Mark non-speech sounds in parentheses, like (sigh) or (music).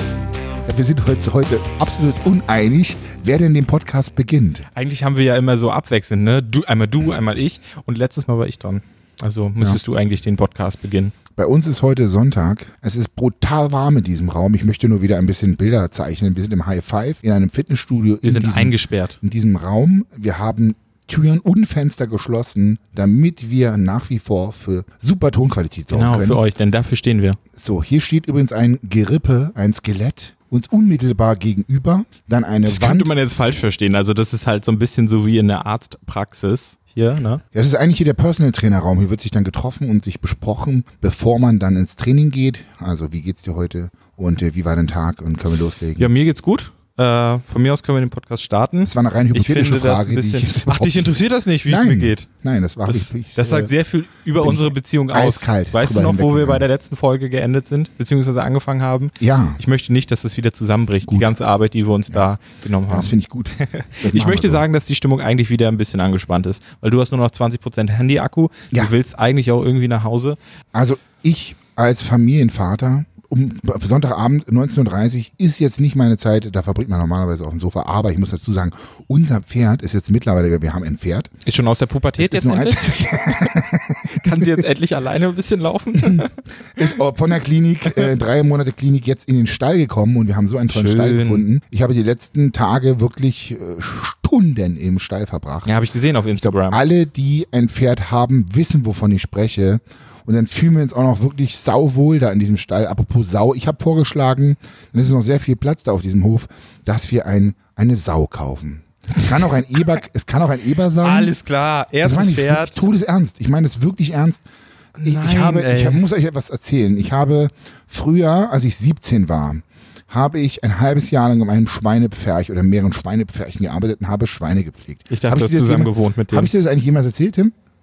Ja, wir sind heute, heute absolut uneinig, wer denn den Podcast beginnt. Eigentlich haben wir ja immer so abwechselnd, ne? Du, einmal du, einmal ich und letztes Mal war ich dran. Also müsstest du eigentlich den Podcast beginnen. Bei uns ist heute Sonntag. Es ist brutal warm in diesem Raum. Ich möchte nur wieder ein bisschen Bilder zeichnen. Wir sind im High Five in einem Fitnessstudio. Wir in sind diesem, eingesperrt. in diesem Raum. Wir haben Türen und Fenster geschlossen, damit wir nach wie vor für super Tonqualität sorgen Genau, können. für euch, denn dafür stehen wir. So, hier steht übrigens ein Gerippe, ein Skelett uns unmittelbar gegenüber, dann eine Das Wand. könnte man jetzt falsch verstehen. Also das ist halt so ein bisschen so wie in der Arztpraxis hier, ne? Ja, Das ist eigentlich hier der Personal Trainer Raum. Hier wird sich dann getroffen und sich besprochen, bevor man dann ins Training geht. Also, wie geht's dir heute und äh, wie war dein Tag und können wir loslegen? Ja, mir geht's gut. Äh, von mir aus können wir den Podcast starten. Das war eine rein Ich hypothetische finde das Frage, ein die ich bisschen. jetzt (laughs) Ach, dich interessiert das nicht, wie es Nein. mir geht. Nein, das war Das, wirklich. das sagt äh, sehr viel über unsere Beziehung aus. eiskalt Weißt du drüber noch, wo wir hinweggegangen. bei der letzten Folge geendet sind, beziehungsweise angefangen haben? ja, Ich möchte nicht, dass es wieder zusammenbricht, die ganze Arbeit, die wir uns da genommen das haben. finde ich (laughs) gut. Das Ich machen möchte wir so. sagen, dass die Stimmung eigentlich wieder ein bisschen angespannt ist, weil du hast nur noch 20% Handy-Akku, Ja. du willst eigentlich auch irgendwie nach Hause. Also ich als Familienvater, um Sonntagabend 19.30 Uhr ist jetzt nicht meine Zeit, da verbringt man normalerweise auf dem Sofa. Aber ich muss dazu sagen, unser Pferd ist jetzt mittlerweile, wir haben ein Pferd. Ist schon aus der Pubertät Ist jetzt nur eins, (laughs) endlich? Kann sie jetzt endlich alleine ein (laughs) bisschen laufen? ist Oh, von der Klinik, (laughs) äh, drei Monate Klinik, jetzt in den Stall gekommen und wir haben so einen tollen Schön. Stall gefunden. Ich habe die letzten Tage wirklich äh, Stunden im Stall verbracht. Ja, habe ich gesehen auf Instagram. Alle, die ein Pferd haben, wissen, wovon ich spreche. Und dann fühlen wir uns auch noch wirklich sauwohl da in diesem Stall. Apropos Sau, ich habe vorgeschlagen, dann ist noch sehr viel Platz da auf diesem Hof, dass wir ein, eine Sau kaufen. Es kann auch ein Eber, es kann auch ein Eber (laughs) sein. Alles klar, das erstes meine ich wirklich Also Pferd. todesernst. Ich meine das wirklich ernst. Ich, ich, Nein, habe, ich ey. muss euch etwas erzählen. Ich habe früher, als ich 17 war, habe ich ein halbes Jahr lang in einem Schweinepferch oder mehreren Schweinepferchen gearbeitet und habe Schweine gepflegt. Ich dachte, Habe du ich hast dir das zusammen jemals- gewohnt mit dem. Habe ich dir das eigentlich jemals erzählt, Tim?